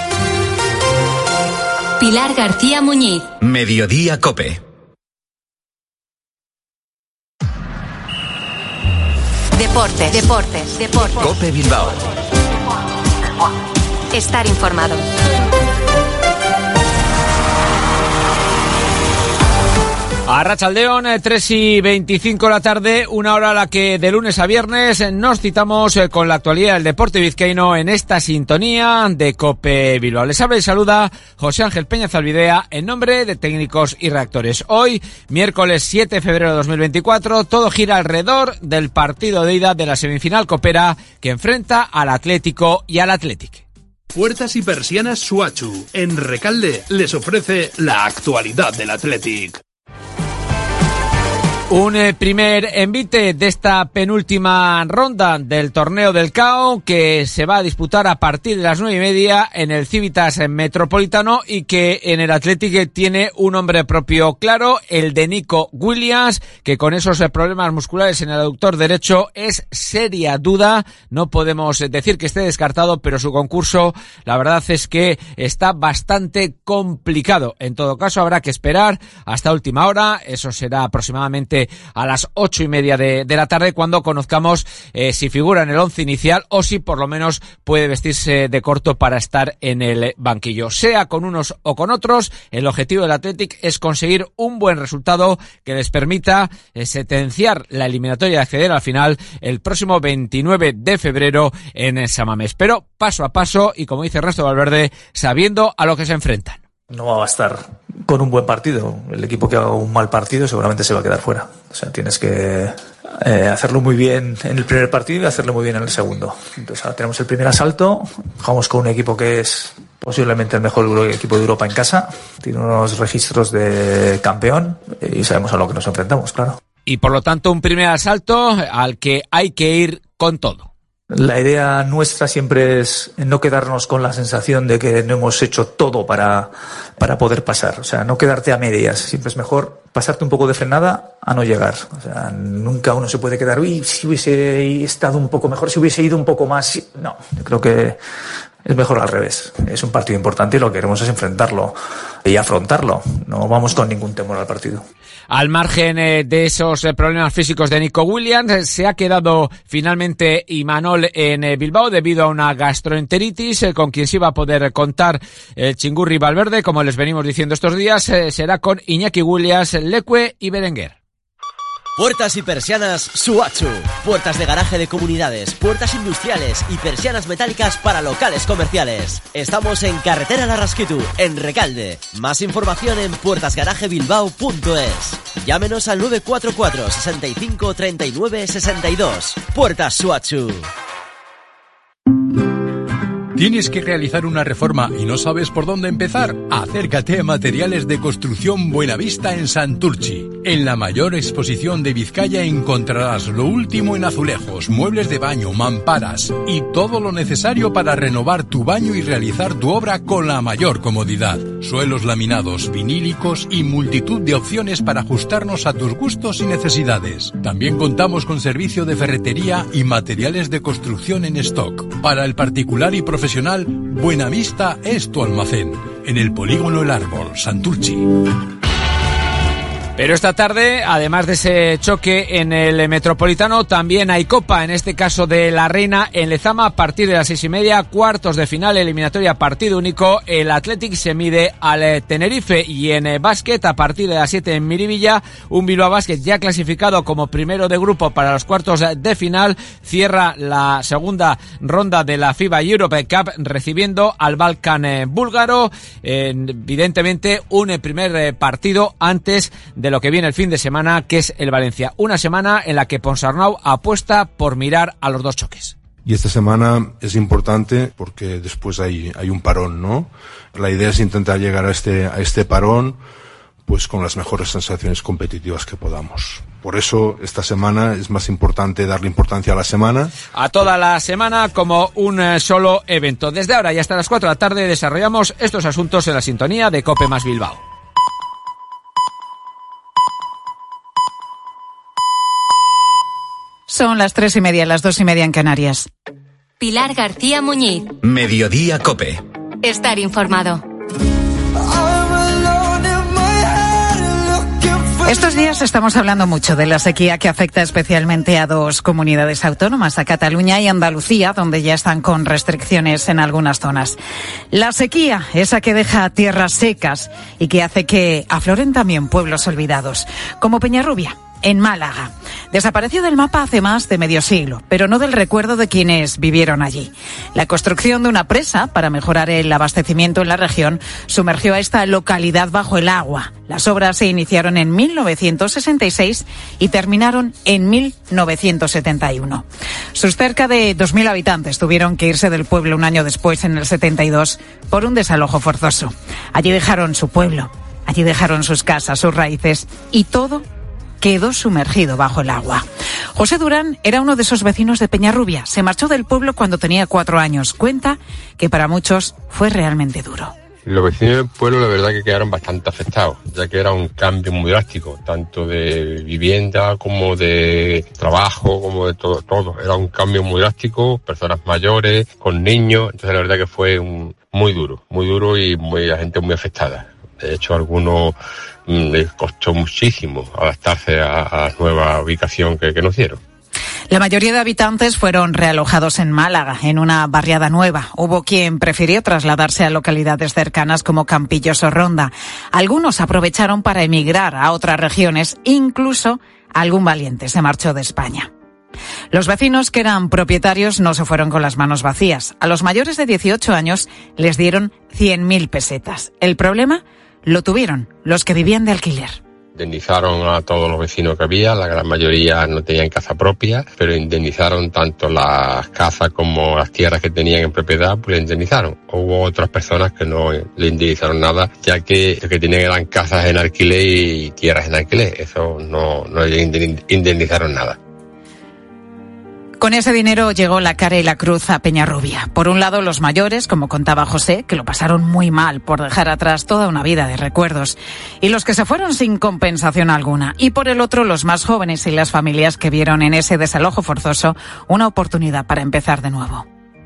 Pilar García Muñiz. Mediodía Cope. Deportes, deportes, deportes. Cope Bilbao. Estar informado. A Rachaldeón, 3 y 25 de la tarde, una hora a la que de lunes a viernes nos citamos eh, con la actualidad del deporte vizcaíno en esta sintonía de Cope Bilbao. Les habla y saluda José Ángel Peña Zalvidea en nombre de técnicos y reactores. Hoy, miércoles 7 de febrero de 2024, todo gira alrededor del partido de ida de la semifinal copera que enfrenta al Atlético y al Atlético. Puertas y persianas Suachu. En Recalde les ofrece la actualidad del Athletic. Un eh, primer envite de esta penúltima ronda del torneo del CAO que se va a disputar a partir de las nueve y media en el Civitas Metropolitano y que en el Athletic tiene un nombre propio claro, el de Nico Williams, que con esos eh, problemas musculares en el aductor derecho es seria duda. No podemos eh, decir que esté descartado, pero su concurso, la verdad es que está bastante complicado. En todo caso, habrá que esperar hasta última hora. Eso será aproximadamente a las ocho y media de, la tarde cuando conozcamos eh, si figura en el once inicial o si por lo menos puede vestirse de corto para estar en el banquillo. Sea con unos o con otros, el objetivo del Athletic es conseguir un buen resultado que les permita eh, sentenciar la eliminatoria de acceder al final el próximo 29 de febrero en Samamés. Pero paso a paso y como dice Ernesto Valverde, sabiendo a lo que se enfrentan. No va a bastar con un buen partido. El equipo que haga un mal partido seguramente se va a quedar fuera. O sea, tienes que eh, hacerlo muy bien en el primer partido y hacerlo muy bien en el segundo. Entonces ahora tenemos el primer asalto, jugamos con un equipo que es posiblemente el mejor equipo de Europa en casa, tiene unos registros de campeón y sabemos a lo que nos enfrentamos, claro. Y por lo tanto un primer asalto al que hay que ir con todo. La idea nuestra siempre es no quedarnos con la sensación de que no hemos hecho todo para, para poder pasar. O sea, no quedarte a medias. Siempre es mejor pasarte un poco de frenada a no llegar. O sea, nunca uno se puede quedar, uy, si hubiese estado un poco mejor, si hubiese ido un poco más. No, yo creo que es mejor al revés. Es un partido importante y lo que queremos es enfrentarlo y afrontarlo. No vamos con ningún temor al partido. Al margen eh, de esos eh, problemas físicos de Nico Williams, eh, se ha quedado finalmente Imanol en Bilbao debido a una gastroenteritis con quien se iba a poder contar el Chingurri Valverde, como les venimos diciendo estos días, será con Iñaki Williams, Leque y Berenguer. Puertas y persianas Suachu. Puertas de garaje de comunidades, puertas industriales y persianas metálicas para locales comerciales. Estamos en Carretera Larrasquitu, en Recalde. Más información en puertasgarajebilbao.es. Llámenos al 944 65 39 62. Puertas Suachu. ¿Tienes que realizar una reforma y no sabes por dónde empezar? Acércate a Materiales de Construcción Buenavista en Santurchi. En la mayor exposición de Vizcaya encontrarás lo último en azulejos, muebles de baño, mamparas y todo lo necesario para renovar tu baño y realizar tu obra con la mayor comodidad. Suelos laminados, vinílicos y multitud de opciones para ajustarnos a tus gustos y necesidades. También contamos con servicio de ferretería y materiales de construcción en stock. Para el particular y profesional, Buenavista es tu almacén. En el polígono El Árbol, Santurchi. Pero esta tarde, además de ese choque en el Metropolitano, también hay Copa, en este caso de la Reina en Lezama, a partir de las seis y media, cuartos de final, eliminatoria partido único. El Athletic se mide al eh, Tenerife y en eh, básquet, a partir de las siete en Miribilla, un Bilbao Basket ya clasificado como primero de grupo para los cuartos de final, cierra la segunda ronda de la FIBA Europe Cup recibiendo al Balkan eh, búlgaro. Evidentemente, un primer partido antes de lo que viene el fin de semana, que es el Valencia. Una semana en la que Ponsarnau apuesta por mirar a los dos choques. Y esta semana es importante porque después hay, hay un parón, ¿no? La idea es intentar llegar a este, a este parón pues con las mejores sensaciones competitivas que podamos. Por eso esta semana es más importante darle importancia a la semana. A toda la semana como un eh, solo evento. Desde ahora y hasta las 4 de la tarde desarrollamos estos asuntos en la sintonía de Cope más Bilbao. Son las tres y media, las dos y media en Canarias. Pilar García Muñiz. Mediodía Cope. Estar informado. Estos días estamos hablando mucho de la sequía que afecta especialmente a dos comunidades autónomas, a Cataluña y Andalucía, donde ya están con restricciones en algunas zonas. La sequía, esa que deja tierras secas y que hace que afloren también pueblos olvidados, como Peñarrubia en Málaga. Desapareció del mapa hace más de medio siglo, pero no del recuerdo de quienes vivieron allí. La construcción de una presa para mejorar el abastecimiento en la región sumergió a esta localidad bajo el agua. Las obras se iniciaron en 1966 y terminaron en 1971. Sus cerca de 2.000 habitantes tuvieron que irse del pueblo un año después, en el 72, por un desalojo forzoso. Allí dejaron su pueblo, allí dejaron sus casas, sus raíces y todo quedó sumergido bajo el agua. José Durán era uno de esos vecinos de Peñarrubia. Se marchó del pueblo cuando tenía cuatro años. Cuenta que para muchos fue realmente duro. Los vecinos del pueblo la verdad que quedaron bastante afectados, ya que era un cambio muy drástico, tanto de vivienda como de trabajo, como de todo, todo. Era un cambio muy drástico, personas mayores, con niños, entonces la verdad que fue un, muy duro, muy duro y muy, la gente muy afectada. De hecho, a algunos mm, costó muchísimo adaptarse a, la nueva ubicación que, que nos dieron. La mayoría de habitantes fueron realojados en Málaga, en una barriada nueva. Hubo quien prefirió trasladarse a localidades cercanas como Campillos o Ronda. Algunos aprovecharon para emigrar a otras regiones, incluso algún valiente se marchó de España. Los vecinos que eran propietarios no se fueron con las manos vacías. A los mayores de 18 años les dieron 100.000 pesetas. El problema lo tuvieron los que vivían de alquiler. Indemnizaron a todos los vecinos que había, la gran mayoría no tenían casa propia, pero indemnizaron tanto las casas como las tierras que tenían en propiedad, pues le indemnizaron. Hubo otras personas que no le indemnizaron nada, ya que lo que tenían eran casas en alquiler y tierras en alquiler. Eso no, no le indemnizaron nada. Con ese dinero llegó la cara y la cruz a Peñarrubia. Por un lado, los mayores, como contaba José, que lo pasaron muy mal por dejar atrás toda una vida de recuerdos, y los que se fueron sin compensación alguna. Y por el otro, los más jóvenes y las familias que vieron en ese desalojo forzoso una oportunidad para empezar de nuevo